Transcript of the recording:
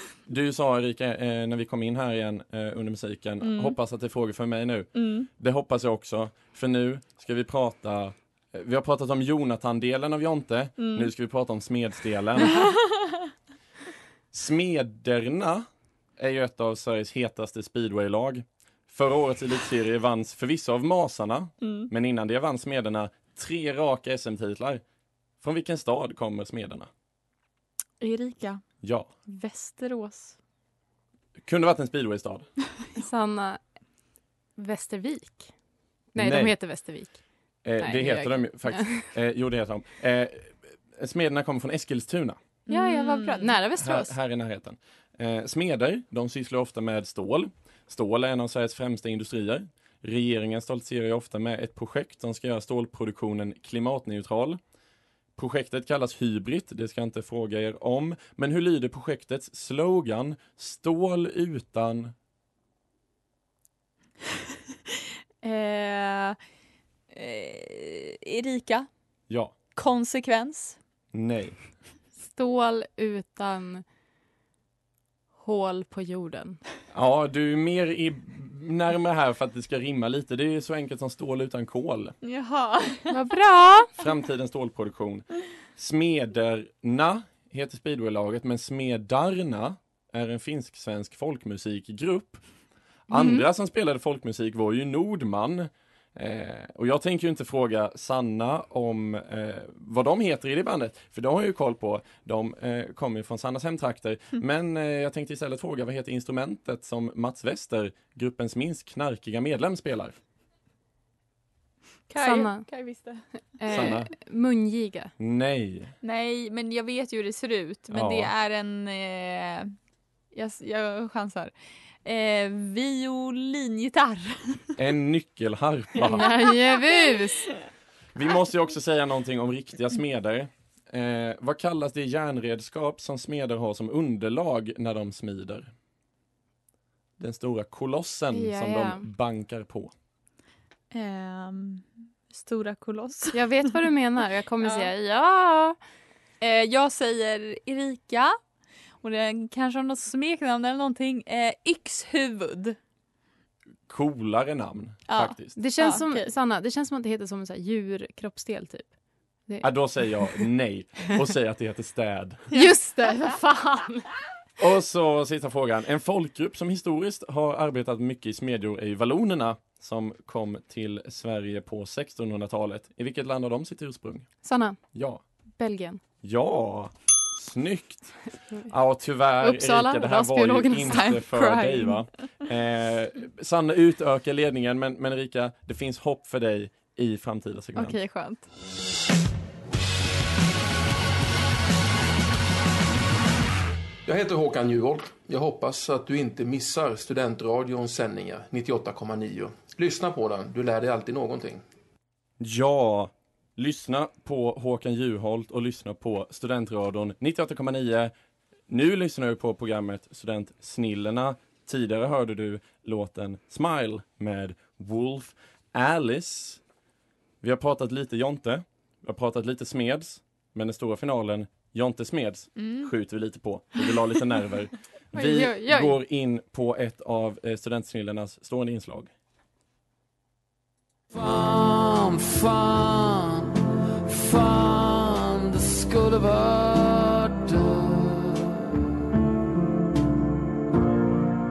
Du sa Erika eh, när vi kom in här igen eh, under musiken, Mm. hoppas att det är frågor för mig nu. Mm. Det hoppas jag också, för nu ska vi prata eh, vi har pratat om Jonathan-delen av Jonte, Mm. nu ska vi prata om smedsdelen. Smederna är ju ett av Sveriges hetaste speedwaylag. Förra årets elitserie vanns förvisso av Masarna, Mm. men innan det vann Smederna tre raka SM-titlar. Från vilken stad kommer Smederna? Erika. Ja, Västerås. kunde varit en speedwaystad. Eh, Sanna Västervik. Nej, Nej. de heter Västervik. Eh, Nej, det det heter gör de ju faktiskt. Eh, jo, det heter de. Eh, smederna kommer från Eskilstuna, Ja, ja, vad bra. Mm. Nära här, Västerås. här i närheten. Eh, smeder, de sysslar ofta med stål. Stål är en av Sveriges främsta industrier. Regeringen stoltserar ju ofta med ett projekt som ska göra stålproduktionen klimatneutral. Projektet kallas Hybrid, det ska jag inte fråga er om. Men hur lyder projektets slogan? Stål utan... Eh, eh, Erika. Ja. Konsekvens. Nej. Stål utan hål på jorden. Ja, du är mer i, närmare här för att det ska rimma lite. Det är så enkelt som stål utan kol. Jaha. Vad bra! Framtidens stålproduktion. Smederna heter speedwaylaget, men Smedarna är en finsk-svensk folkmusikgrupp. Mhm. Andra som spelade folkmusik var ju Nordman. Eh, och jag tänker ju inte fråga Sanna om eh, vad de heter i det bandet, för de har jag ju koll på. De eh, kommer ju från Sannas hemtrakter. Men eh, jag tänkte istället fråga vad heter instrumentet som Mats Wester, gruppens minst knarkiga medlem, spelar? Kaj, Sanna. Kaj visste. Sanna? Eh, mungiga. Nej. Nej, men jag vet ju hur det ser ut. Men Ja. det är en... Eh, jag, jag chansar. Eh, violingitarr. En nyckelharpa. Jajavus! Vi måste ju också säga någonting om riktiga smeder. Eh, vad kallas det järnredskap som smeder har som underlag när de smider? Den stora kolossen Ja, som ja. de bankar på. Ehm, stora koloss. Jag vet vad du menar jag kommer Ja. säga ja. Eh, jag säger Erika. Och det är kanske har något smeknamn eller någonting. Eh, yxhuvud. Coolare namn Ja. faktiskt. Det känns Ja, som, okej. Sanna, det känns som att det heter som en så här djurkroppsdel typ. Ja, då säger jag nej och säger att det heter städ. Just det, för fan! Och så sista frågan. En folkgrupp som historiskt har arbetat mycket i smedjor är ju vallonerna som kom till Sverige på 1600-talet. I vilket land har de sitt ursprung? Sanna, Ja. Belgien. Ja, snyggt! Ja, och tyvärr Uppsala, Erika, det här var ju rasbiologernas inte time för prime. dig va? Eh, Sanna utökar ledningen, men, men Erika, det finns hopp för dig i framtida segment. Okej, skönt. Jag heter Håkan Juholt. Jag hoppas att du inte missar Studentradions sändningar 98,9. Lyssna på den, du lär dig alltid någonting. Ja, lyssna på Håkan Juholt och lyssna på Studentradion 98,9. Nu lyssnar du på programmet Studentsnillena. Tidigare hörde du låten Smile med Wolf Alice. Vi har pratat lite Jonte, vi har pratat lite Smeds, men den stora finalen Jonte Smeds Mm. skjuter vi lite på. Vi vill ha lite nerver. Vi Oj, oj, oj. går in på ett av eh, Studentsnillenas stående inslag. Farm, farm, farm, the school of order.